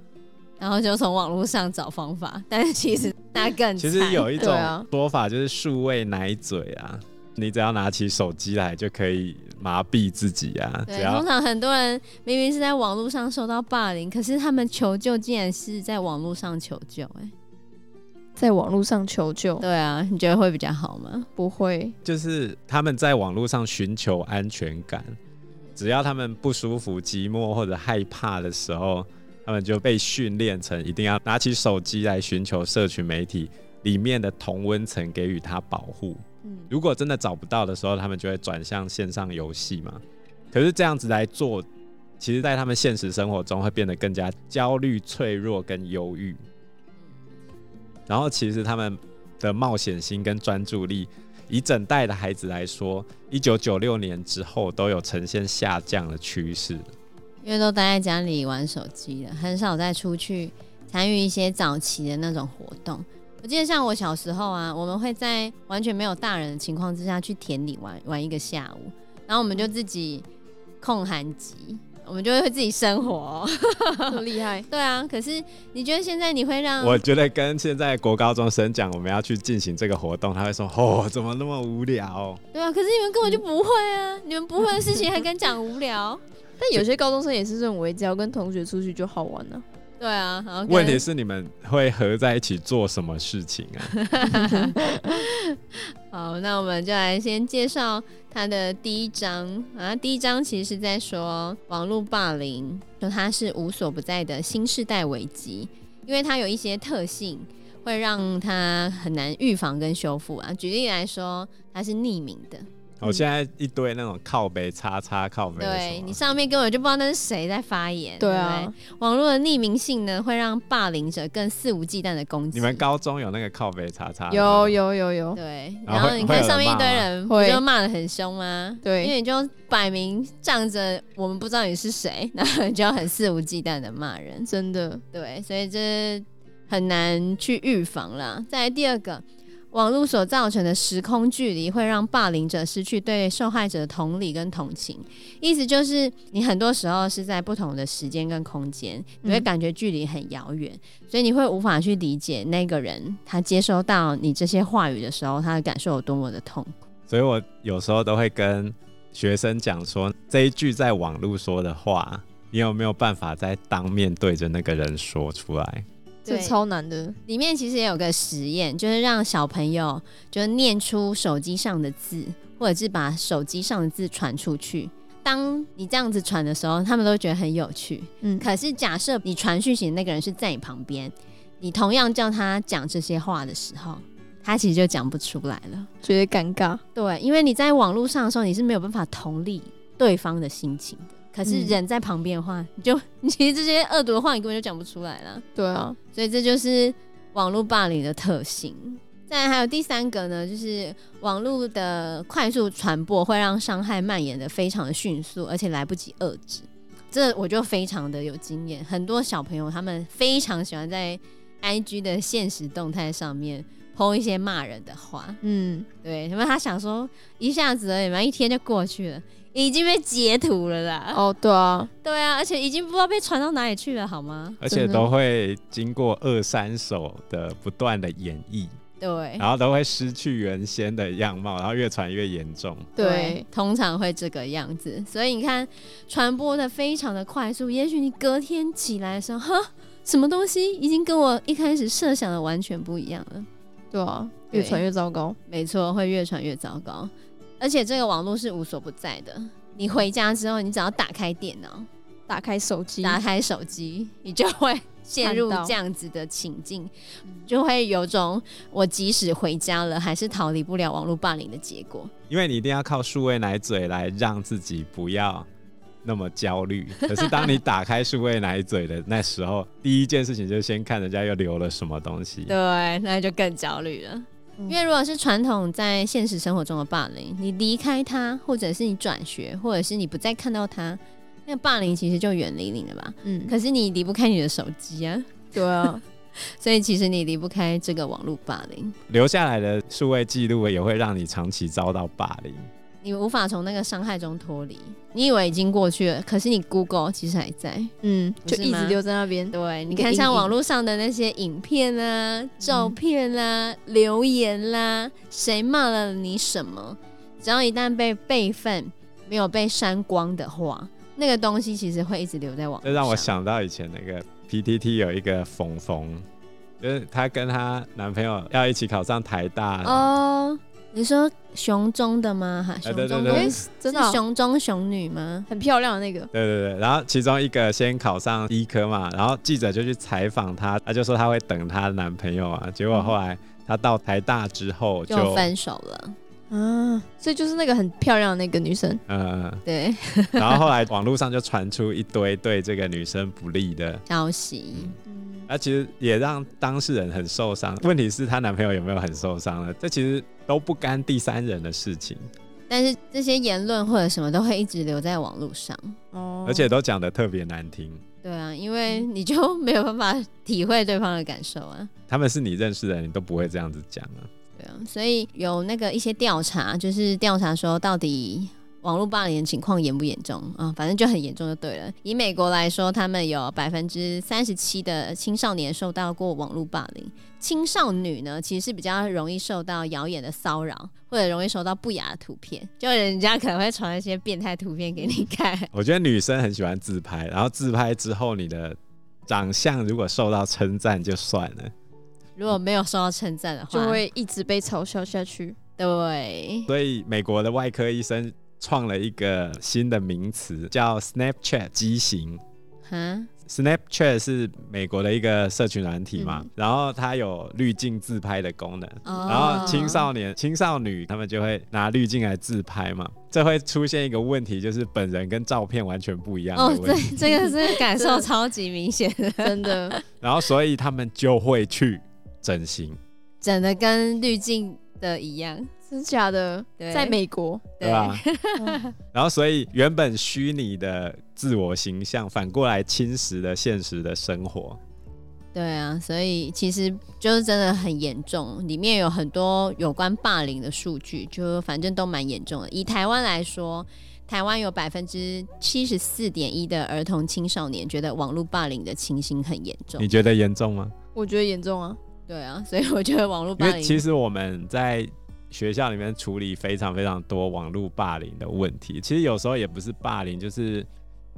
然后就从网络上找方法，但是其实那更其实惨有一种对啊说法就是数位奶嘴啊，你只要拿起手机来就可以麻痹自己啊，只对，要通常很多人明明是在网络上受到霸凌，可是他们求救竟然是在网络上求救、哎，哦在网络上求救对啊，你觉得会比较好吗？不会，就是他们在网络上寻求安全感，只要他们不舒服、寂寞或者害怕的时候，他们就被训练成一定要拿起手机来寻求社群媒体里面的同温层给予他保护。嗯，如果真的找不到的时候，他们就会转向线上游戏嘛。可是这样子来做，其实在他们现实生活中会变得更加焦虑、脆弱跟忧郁。然后其实他们的冒险心跟专注力，以整代的孩子来说，一九九六年之后都有呈现下降的趋势。因为都待在家里玩手机了，很少再出去参与一些早期的那种活动。我记得像我小时候啊，我们会在完全没有大人的情况之下去田里玩玩一个下午，然后我们就自己控寒集，我们就会自己生活哦、这么 厉害，对啊，可是你觉得现在你会让我觉得跟现在国高中生讲我们要去进行这个活动，他会说：“哦，怎么那么无聊对啊？可是你们根本就不会啊，你们不会的事情还敢讲无聊？ 但有些高中生也是认为只要跟同学出去就好玩了，对啊，然后？”跟问题是你们会合在一起做什么事情啊？好，那我们就来先介绍他的第一章啊。第一章其实是在说网络霸凌，说它是无所不在的新时代危机，因为它有一些特性会让它很难预防跟修复啊。举例来说，它是匿名的，我、现在一堆那种靠背叉叉靠背，对你上面根本就不知道那是谁在发言，对不啊，网络的匿名性呢，会让霸凌者更肆无忌惮的攻击。你们高中有那个靠背叉叉？有。有有有，对，然然后后你会看有人上面一堆骂吗人，不会就骂的很凶吗？对因为你就摆明仗着我们不知道你是谁，然后你就很肆无忌惮的骂人。真的，对，所以这很难去预防啦。再来第二个，网络所造成的时空距离会让霸凌者失去对受害者的同理跟同情。意思就是，你很多时候是在不同的时间跟空间，你会嗯感觉距离很遥远，所以你会无法去理解那个人他接收到你这些话语的时候，他的感受有多么的痛苦。所以我有时候都会跟学生讲说，这一句在网络说的话，你有没有办法在当面对着那个人说出来？这对超难的，里面其实也有个实验，就是让小朋友就是念出手机上的字，或者是把手机上的字传出去。当你这样子传的时候，他们都觉得很有趣。嗯，可是假设你传讯息的那个人是在你旁边，你同样叫他讲这些话的时候，他其实就讲不出来了。觉得尴尬，对，因为你在网络上的时候，你是没有办法同理对方的心情的。可是嗯人在旁边的话，你就 你其实这些恶毒的话，你根本就讲不出来了。对啊，所以这就是网络霸凌的特性。再来还有第三个呢，就是网络的快速传播会让伤害蔓延的非常的迅速，而且来不及遏制。这我就非常的有经验，很多小朋友他们非常喜欢在 IG 的现实动态上面 PO 一些骂人的话，嗯，对，因为他想说一下子而已嘛，一天就过去了，已经被截图了啦。哦，对啊，对啊，而且已经不知道被传到哪里去了，好吗？而且都会经过二三首的不断的演绎，对，然后都会失去原先的样貌，然后越传越严重。对，通常会这个样子。所以你看，传播的非常的快速，也许你隔天起来的时候，哈，什么东西已经跟我一开始设想的完全不一样了。对啊，对越传越糟糕，没错，会越传越糟糕。而且这个网络是无所不在的。你回家之后，你只要打开电脑、打开手机，打开手机，你就会陷入看到这样子的情境，就会有种我即使回家了，还是逃离不了网络霸凌的结果。因为你一定要靠数位奶嘴来让自己不要那么焦虑。可是当你打开数位奶嘴的那时候，第一件事情就是先看人家又留了什么东西。对，那就更焦虑了。嗯因为如果是传统在现实生活中的霸凌，你离开他，或者是你转学，或者是你不再看到他，那个霸凌其实就远离你了吧？嗯，可是你离不开你的手机啊，对啊，所以其实你离不开这个网络霸凌，留下来的数位记录也会让你长期遭到霸凌。你无法从那个伤害中脱离。你以为已经过去了，可是你 Google 其实还在。嗯，不 就是一直吗留在那边。对，你一个看阴像影网络上的那些影片啊、照片啦、留言啦，谁骂了你什么，只要一旦被备份没有被删光的话，那个东西其实会一直留在网。这让我，想到以前那个 PTT 有一个冯冯，就是她跟她男朋友要一起考上台大，哦，你说熊中的吗？哈，哎熊对中对的哎对，真的是哦熊中熊女吗？很漂亮的那个，对对对，然后其中一个先考上医科嘛，然后记者就去采访她，她就说她会等她男朋友啊，结果后来她到台大之后就就分手了，啊，所以就是那个很漂亮的那个女生，呃，对，然后后来网络上就传出一堆对这个女生不利的，消息。嗯，那其实也让当事人很受伤。问题是她男朋友有没有很受伤呢？这其实都不干第三人的事情，但是这些言论或者什么都会一直留在网络上。哦而且都讲的特别难听。对啊，因为嗯你就没有办法体会对方的感受啊。他们是你认识的人，你都不会这样子讲啊。对啊，所以有那个一些调查，就是调查说到底网络霸凌的情况严不严重啊、反正就很严重就对了。以美国来说，他们有百分之三十七的青少年受到过网络霸凌，青少女呢其实是比较容易受到谣言的骚扰，或者容易收到不雅的图片，就人家可能会传一些变态图片给你看。 我觉得女生很喜欢自拍，然后自拍之后你的长相如果受到称赞就算了，如果没有受到称赞的话，就会一直被嘲笑下去。对所以美国的外科医生创了一个新的名词，叫 Snapchat 畸形。哈。 Snapchat 是美国的一个社群软体嘛，嗯然后它有滤镜自拍的功能，哦然后青少年、青少女他们就会拿滤镜来自拍嘛，这会出现一个问题，就是本人跟照片完全不一样的哦，啊问题，这这个是感受超级明显的，真 的，然后所以他们就会去整形，整的跟滤镜的一样，真假 的，对嗯在美国，对啊吧？ 然后所以原本虚拟的自我形象，反过来侵蚀了现实的生活。 对啊，所以其实就是真的很严重，里面有很多有关霸凌的数据，就反正都蛮严重的。以台湾来说，台湾有百分之七十四点一的儿童青少年觉得网络霸凌的情形很严重你。觉得严重吗？我觉得严重啊，对啊，所以我觉得网络因霸为凌其实我们在学校里面处理非常非常多网络霸凌的问题，其实有时候也不是霸凌，就是